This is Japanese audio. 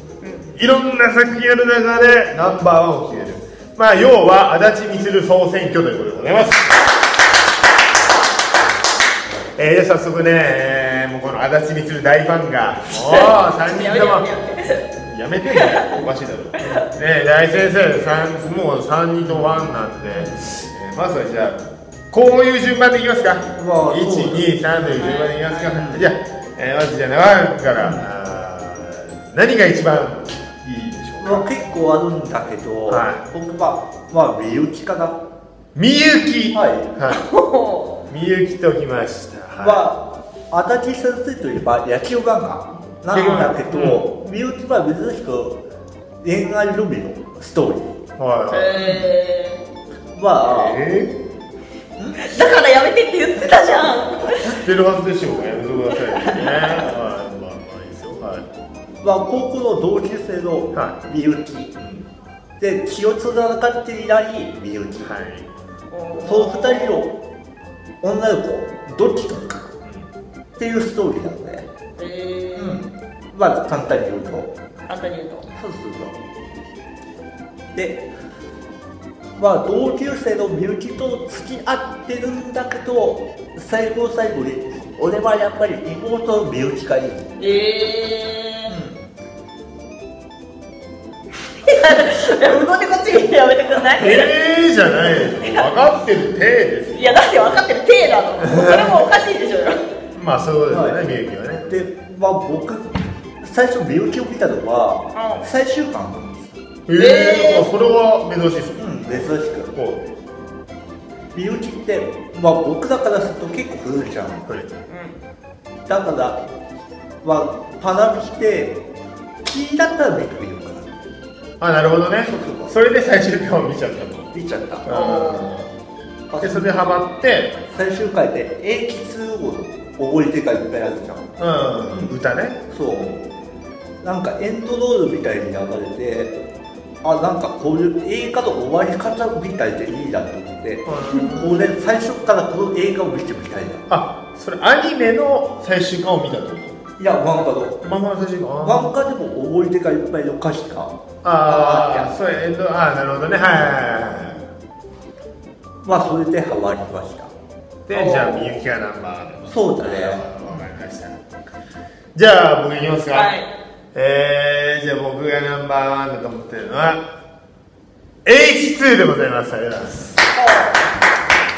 いろんな作品ある中でナンバーワンを決める。まあ要は足立みつる総選挙ということでございます。えー、早速ね、えーもうこの足立みつる大ファンがもう3人ともやめてねおかしいだろ。ね大先生さんもう3人ともファンなんで、えーまずはじゃあこういう順番でいきますか、まあそうです123という順番でいきますか、じゃあ、えーまずじゃあ長君から。何が一番いいでしょうか。まあ、結構あるんだけど、は僕はまあ身内かな。みゆきはい。はい。みゆきときました。はい。は足立先生といえば野球漫画なんだけど、身内は珍しく恋愛のみのストーリー。はい。えまあ、えー、だからやめてって言ってたじゃん。ー、知ってるはずでしょうかやめてくださいよね。はい。まあまあいいですよ。はい。まあ、高校の同級生のは身内、で気をつながっていない身内、はい。その二人の女の子どっちかっていうストーリーなので、えーまず簡単に言うと。簡単に言うと。そうそうそう。でまあ同級生の身内と付き合ってるんだけど最後の最後に俺はやっぱり妹の身内がいいえー、いや無言でこっちにやめてください。えーじゃない分かってる体ですよ。いやだって分かってる体なのそれもおかしいでしょ。う よまあそうですよはねみゆきはね。でまあ僕最初身内を見たのはうん最終巻なんです。よえええー。ー、それは珍しいですね。うん珍しくこ身内ってまあ僕らからすると結構古いじゃん。うこれだからまあパナビして気になったら見てみようかな。あなるほどね。そうそうそれで最終回を見ちゃったと。見ちゃった。うん。でそれでハマって。最終回で英吉を覚えてがいっぱいあるじゃん。うん。歌ね。そうなんかエンドロールみたいに流れてあなんかこういう映画の終わり方みたいでいいなと思って、うこれ最初からこの映画を見てみたいな。あそれアニメの最終巻を見たってこいや漫画の。と漫画の最終巻漫画でも思い出がいっぱいの歌詞がああそれえっとああなるほどね。はいはいはい。はまあそれでハマりました。いでじゃあみゆきがナンバーそうだね。わかりました。じゃあ僕いきますか。はいえー、じゃあ僕がナンバーワンだと思ってるのは H2 でございますありがとうございます